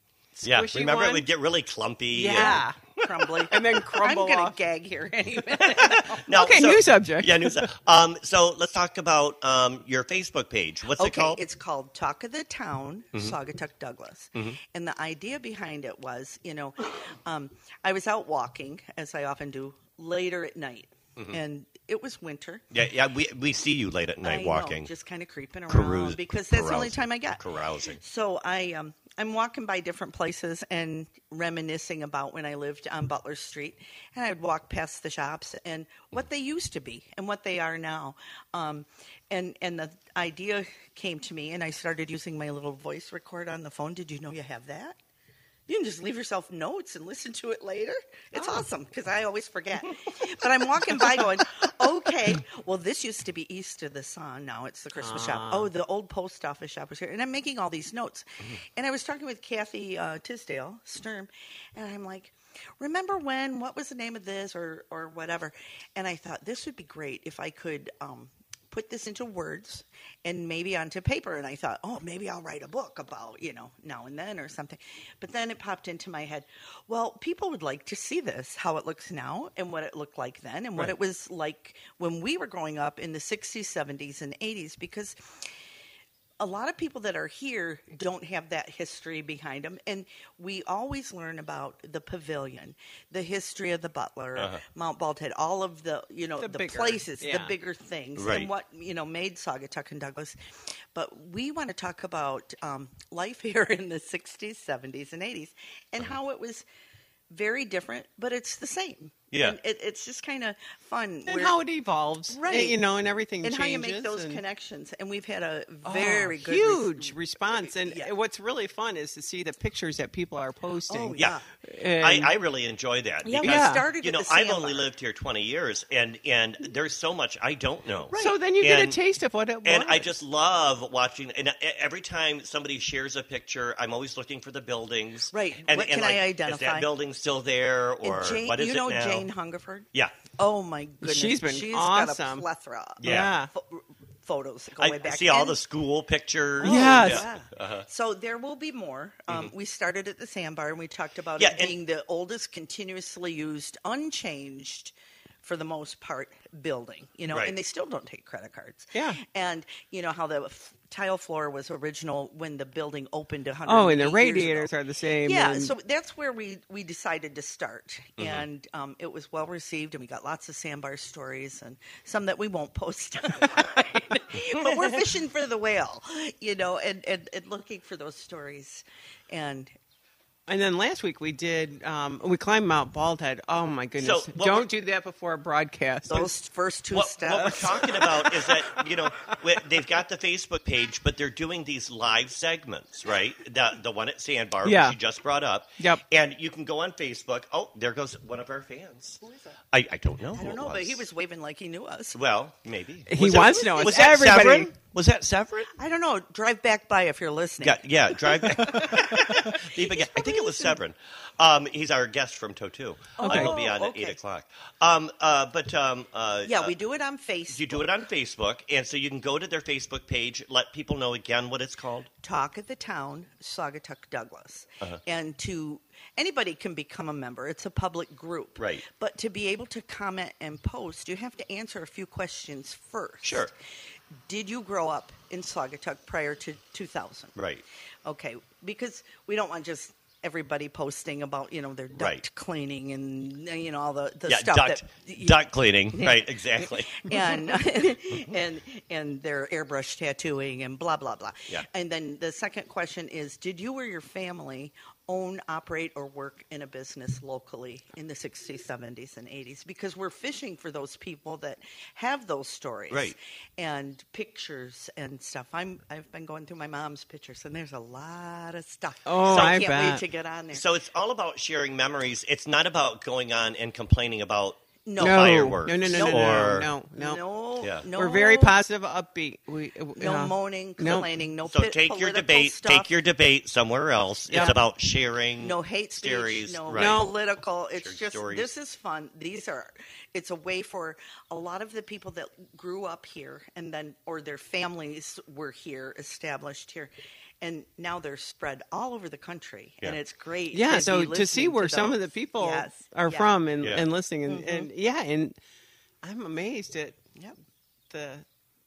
yeah. squishy Remember, one? it would get really clumpy. and- yeah. crumbly. And then crumble I'm gonna off. gag here anyway. No, Okay, so- new subject. Yeah, new subject. Um, so let's talk about um, your Facebook page. What's it called? Mm-hmm. it's called Talk of the Town, Saugatuck Douglas. And the idea behind it was, you know, um, I was out walking, as I often do, later at night. Mm-hmm. And it was winter. yeah, yeah. We we see you late at night I know, walking, just kind of creeping around because that's the only time I get. carousing. So I um I'm walking by different places and reminiscing about when I lived on Butler Street, and I'd walk past the shops and what they used to be and what they are now, um, and and the idea came to me, and I started using my little voice record on the phone. Did you know you have that? You can just leave yourself notes and listen to it later. It's awesome because I always forget. but I'm walking by going, okay, well, this used to be East of the Sun. Now it's the Christmas shop. Oh, the old post office shop was here. And I'm making all these notes. And I was talking with Kathy uh, Tisdale, Sturm, and I'm like, remember when, what was the name of this or, or whatever? And I thought this would be great if I could. Um, put this into words and maybe onto paper and i thought oh maybe i'll write a book about you know now and then or something. But then it popped into my head well people would like to see this how it looks now and what it looked like then and what it was like when we were growing up in the 60s 70s and 80s because a lot of people that are here don't have that history behind them and we always learn about the pavilion the history of the butler Uh-huh. mount baldhead all of the you know The the, bigger, places the bigger things Right. and what you know made Saugatuck and Douglas. But we want to talk about um, life here in the '60s, '70s, and '80s, and Uh-huh. how it was very different, but it's the same. Yeah. and it, it's just kind of fun. and We're- how it evolves, eh, Right. You know, and everything and changes. how you make those and- connections. And we've had a Oh, very good, huge uh, response. And Yeah. what's really fun is to see the pictures that people are posting. Oh, Yeah, And- I, I really enjoy that Yeah, we started you at know the I've only lived here twenty years, and and there's so much I don't know. Right. So then you get a taste of what it And I just love watching. And e- every time somebody shares a picture, I'm always looking for the buildings. Right. And, What and can I identify? Is that building still there, or Jane, what is you know it now? Jane Hungerford? Yeah. Oh my goodness, She's been She's awesome. got a plethora. of Yeah. pho- photos that go I, way I back. see all And- the school pictures. Oh, Yes. yeah. Uh-huh. So there will be more. Um, We started at the Sandbar and we talked about Yeah, it and- being the oldest continuously used, unchanged for the most part building you know Right. and they still don't take credit cards Yeah. and you know how the f- tile floor was original when the building opened oh, and the radiators are the same. Yeah, and- so that's where we we decided to start, Mm-hmm. and um, it was well received, and we got lots of sandbar stories and some that we won't post. but we're fishing for the whale, you know, and, and and looking for those stories, and And then last week we did um, we climbed Mount Baldhead. Oh my goodness! So, Don't do that before a broadcast. Those first two What, steps. what we're talking about is that you know we- they've got the Facebook page, but they're doing these live segments, right? The the one at Sandbar, Yeah. which you just brought up. Yep. And you can go on Facebook. Oh, there goes one of our fans. I, I don't know. I don't it know, but he was waving like he knew us. Well, maybe He Was wants to know. Was that everybody. Seyvryn? Was that Seyvryn? I don't know. Drive back by if you're listening. Yeah, yeah. Drive. back. I think it was Seyvryn. Um, he's our guest from Totu. Uh, he'll be on at okay. eight o'clock. Um, uh, but um, uh, Yeah, uh, we do it on Facebook. You do it on Facebook, and so you can go to their Facebook page. Let people know again what it's called. Talk of the Town, Saugatuck Douglas. Uh-huh. And to anybody can become a member. It's a public group. Right. But to be able to comment and post, you have to answer a few questions first. Sure. Did you grow up in Saugatuck prior to 2000? Right. Okay, because we don't want just everybody posting about you know their duct Right. cleaning and you know all the, the yeah, stuff duct, that duct cleaning. Right. Exactly. and and and their airbrush tattooing and blah blah blah. Yeah. And then the second question is: Did you or your family own, operate, or work in a business locally in the '60s, '70s, and '80s? Because we're fishing for those people that have those stories, Right. And pictures and stuff. I'm I've been going through my mom's pictures, and there's a lot of stuff. Oh, so I can't bet. wait to get on there. So it's all about sharing memories. It's not about going on and complaining about no, no, fireworks no, no, no, no, or- no, no, no. no, Yeah. no. We're very positive, upbeat. We No uh, moaning, complaining, no. So pit- take your debate. Stuff. Take your debate somewhere else. Yeah. It's about sharing. no hate speech, theories, no, right. No. political. It's Sharing just stories. this is fun. These are it's a way for a lot of the people that grew up here and then or their families were here, established here, and now they're spread all over the country, and it's great. Yeah, to so to see listening where some of the people Yes, are yeah. from and, Yeah. and listening, and, mm-hmm. and yeah, and I'm amazed at Yep. the